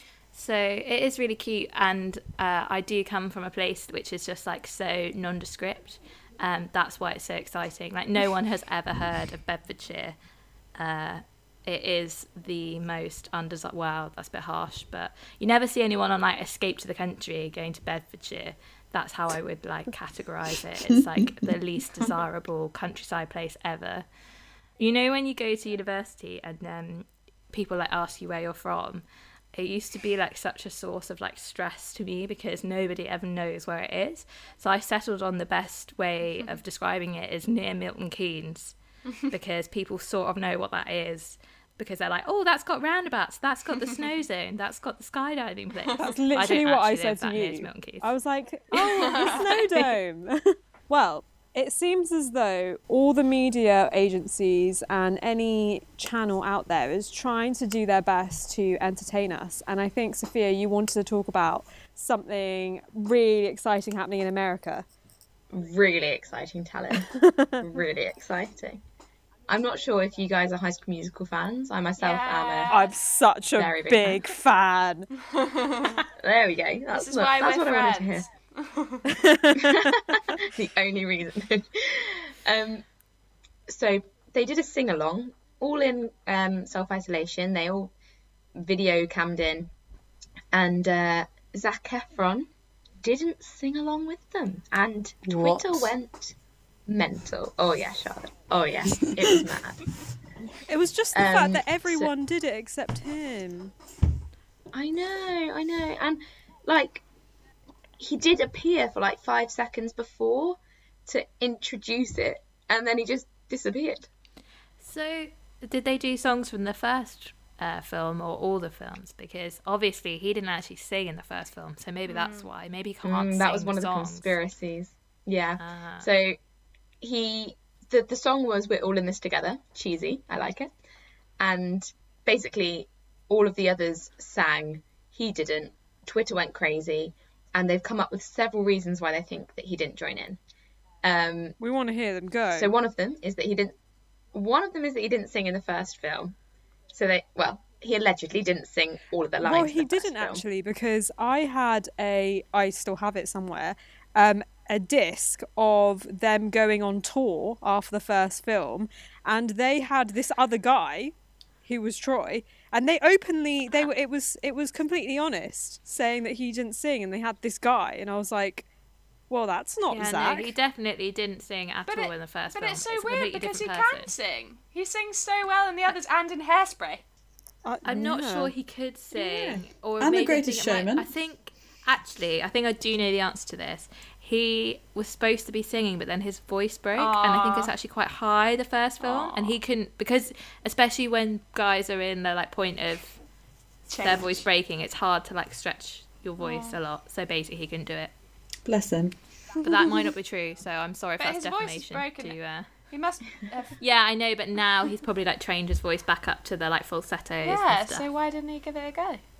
so it is really cute, and uh, I do come from a place which is just like so nondescript. Um, that's why it's so exciting. Like no one has ever heard of Bedfordshire. Uh, it is the most undesirable. Well, that's a bit harsh, but you never see anyone on like Escape to the Country going to Bedfordshire. That's how I would like categorize it. It's like the least desirable countryside place ever. You know when you go to university and then people like ask you where you're from, it used to be like such a source of like stress to me because nobody ever knows where it is. So I settled on the best way mm-hmm. of describing it is near Milton Keynes because people sort of know what that is because they're like, oh, that's got roundabouts, that's got the snow zone, that's got the skydiving place. That's literally don't what I said to you. Milton Keynes. I was like, oh, the snow dome. well, it seems as though all the media agencies and any channel out there is trying to do their best to entertain us. And I think, Sophia, you wanted to talk about something really exciting happening in America. Really exciting talent. really exciting. I'm not sure if you guys are High School Musical fans. I myself am a. I'm such a Very big, big fan. There we go. That's, This is what, why that's we're what I wanted to hear. friends. the only reason. um, so they did a sing along, all in um, self isolation. They all video cammed in, and uh, Zac Efron didn't sing along with them, and Twitter What? went mental. Oh yeah, Charlotte. Oh yeah, it was mad. It was just the Um, fact that so- everyone did it except him. I know, I know, and like he did appear for like five seconds before to introduce it, and then he just disappeared. So, did they do songs from the first uh, film or all the films? Because obviously he didn't actually sing in the first film, so maybe that's why. Maybe he can't Mm, sing that was one of the conspiracies. Yeah. Ah. So he the the song was "We're all in this together." Cheesy, I like it. And basically, all of the others sang. He didn't. Twitter went crazy, and they've come up with several reasons why they think that he didn't join in. Um, we want to hear them go. So one of them is that he didn't. One of them is that he didn't sing in the first film. So they well, he allegedly didn't sing all of the lines. Well, he didn't actually because I had a, I still have it somewhere, um, a disc of them going on tour after the first film, and they had this other guy, who was Troy, and they openly they were it was it was completely honest saying that he didn't sing, and they had this guy, and I was like, well, that's not yeah, Zac. no, he definitely didn't sing at But all it- in the first But film. it's so a weird because he different can person. sing. He sings so well in the others and in Hairspray. I'm not yeah. sure he could sing. Yeah. Or And The Greatest think it might- Showman. I think actually, I think I do know the answer to this. He was supposed to be singing, but then his voice broke, and I think it's actually quite high the first film, and he couldn't because especially when guys are in the like point of their voice breaking, it's hard to like stretch your voice a lot. So basically, he couldn't do it. Bless him. But that might not be true. So I'm sorry But if that's his voice is defamation. broken. To, uh... He must have. Yeah, I know, but now he's probably like trained his voice back up to the like falsettos. Yeah, and stuff. so why didn't he give it a go?